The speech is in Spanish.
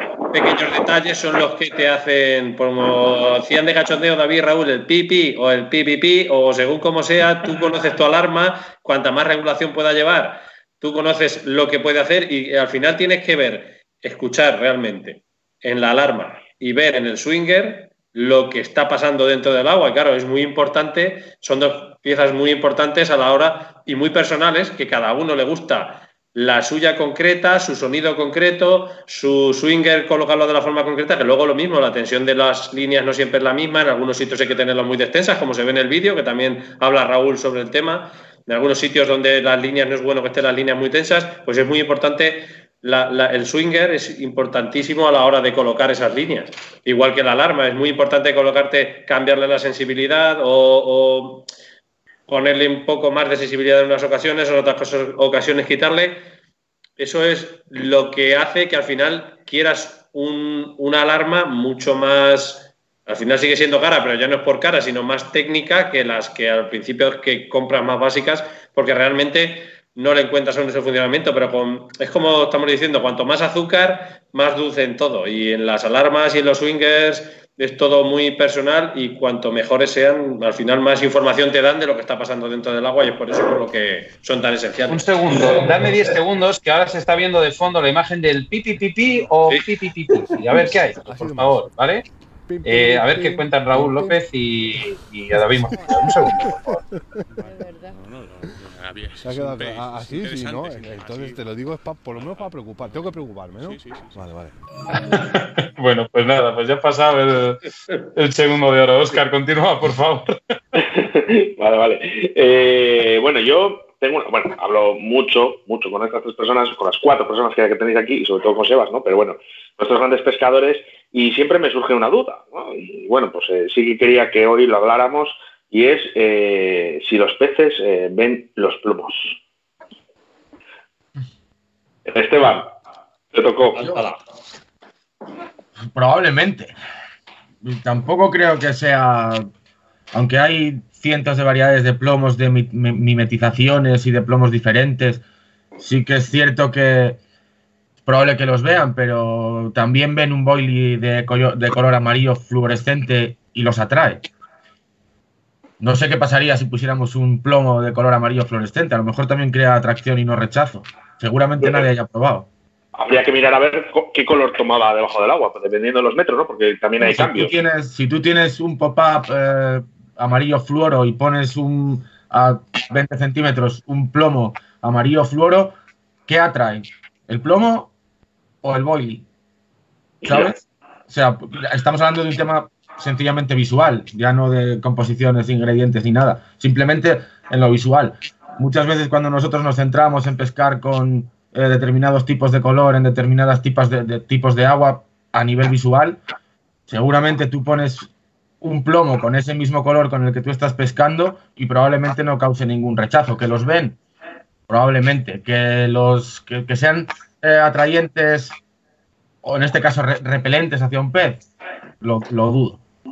pequeños detalles son los que te hacen, como decían de cachondeo David Raúl, el pipi o el pipipi, o según como sea, tú conoces tu alarma, cuanta más regulación pueda llevar, tú conoces lo que puede hacer y al final tienes que ver, escuchar realmente en la alarma y ver en el swinger lo que está pasando dentro del agua. claro, es muy importante, son dos piezas muy importantes a la hora y muy personales que cada uno le gusta la suya concreta, su sonido concreto, su swinger colocarlo de la forma concreta, que luego lo mismo, la tensión de las líneas no siempre es la misma, en algunos sitios hay que tenerlas muy extensas, como se ve en el vídeo, que también habla Raúl sobre el tema. En algunos sitios donde las líneas no es bueno que estén las líneas muy tensas, pues es muy importante el swinger es importantísimo a la hora de colocar esas líneas. Igual que la alarma, es muy importante colocarte, cambiarle la sensibilidad o ponerle un poco más de sensibilidad en unas ocasiones, en otras ocasiones quitarle. Eso es lo que hace que al final quieras una alarma mucho más, al final sigue siendo cara, pero ya no es por cara, sino más técnica que las que al principio que compras más básicas, porque realmente no le encuentras en ese funcionamiento, pero es como estamos diciendo, cuanto más azúcar, más dulce en todo. Y en las alarmas y en los swingers es todo muy personal y cuanto mejores sean, al final más información te dan de lo que está pasando dentro del agua y es por eso por lo que son tan esenciales. Un segundo, dame 10 segundos que ahora se está viendo de fondo la imagen del pipi pipi o pipi pipi. Y a ver qué hay, por favor, ¿vale? Eh, a ver qué cuentan Raúl López y, y a David Un segundo, por favor. Se ha quedado así, sí, ¿no? Entonces te lo digo es por lo menos para preocupar. Tengo que preocuparme, ¿no? Sí, sí, sí. Vale, vale. bueno, pues nada, pues ya ha pasado el, el segundo de oro. Oscar, continúa, por favor. vale, vale. Eh, bueno, yo tengo, bueno, hablo mucho, mucho con estas tres personas, con las cuatro personas que, tenéis aquí, y sobre todo con Sebas, ¿no? Pero bueno, nuestros grandes pescadores, y siempre me surge una duda, ¿no? Y bueno, pues eh, sí que quería que hoy lo habláramos y es eh, si los peces eh, ven los plomos. Esteban, te tocó. Probablemente. Tampoco creo que sea, aunque hay cientos de variedades de plomos, de mimetizaciones y de plomos diferentes, sí que es cierto que es probable que los vean, pero también ven un boilie de, de color amarillo fluorescente y los atrae. No sé qué pasaría si pusiéramos un plomo de color amarillo fluorescente. A lo mejor también crea atracción y no rechazo. Seguramente nadie haya probado. Habría que mirar a ver qué color tomaba debajo del agua, pues dependiendo de los metros, ¿no? Porque también hay cambios. si tú tienes un pop-up eh, amarillo fluoro y pones un a 20 centímetros un plomo amarillo fluoro, ¿qué atrae? ¿El plomo o el boilie? ¿Sabes? O sea, estamos hablando de un tema sencillamente visual, ya no de composiciones, ingredientes ni nada, simplemente en lo visual. Muchas veces cuando nosotros nos centramos en pescar con eh, determinados tipos de color, en determinadas tipos de, tipos de agua a nivel visual, seguramente tú pones un plomo con ese mismo color con el que tú estás pescando y probablemente no cause ningún rechazo. Que los ven, probablemente. Que los que, sean eh, atrayentes o en este caso repelentes hacia un pez, lo, lo dudo.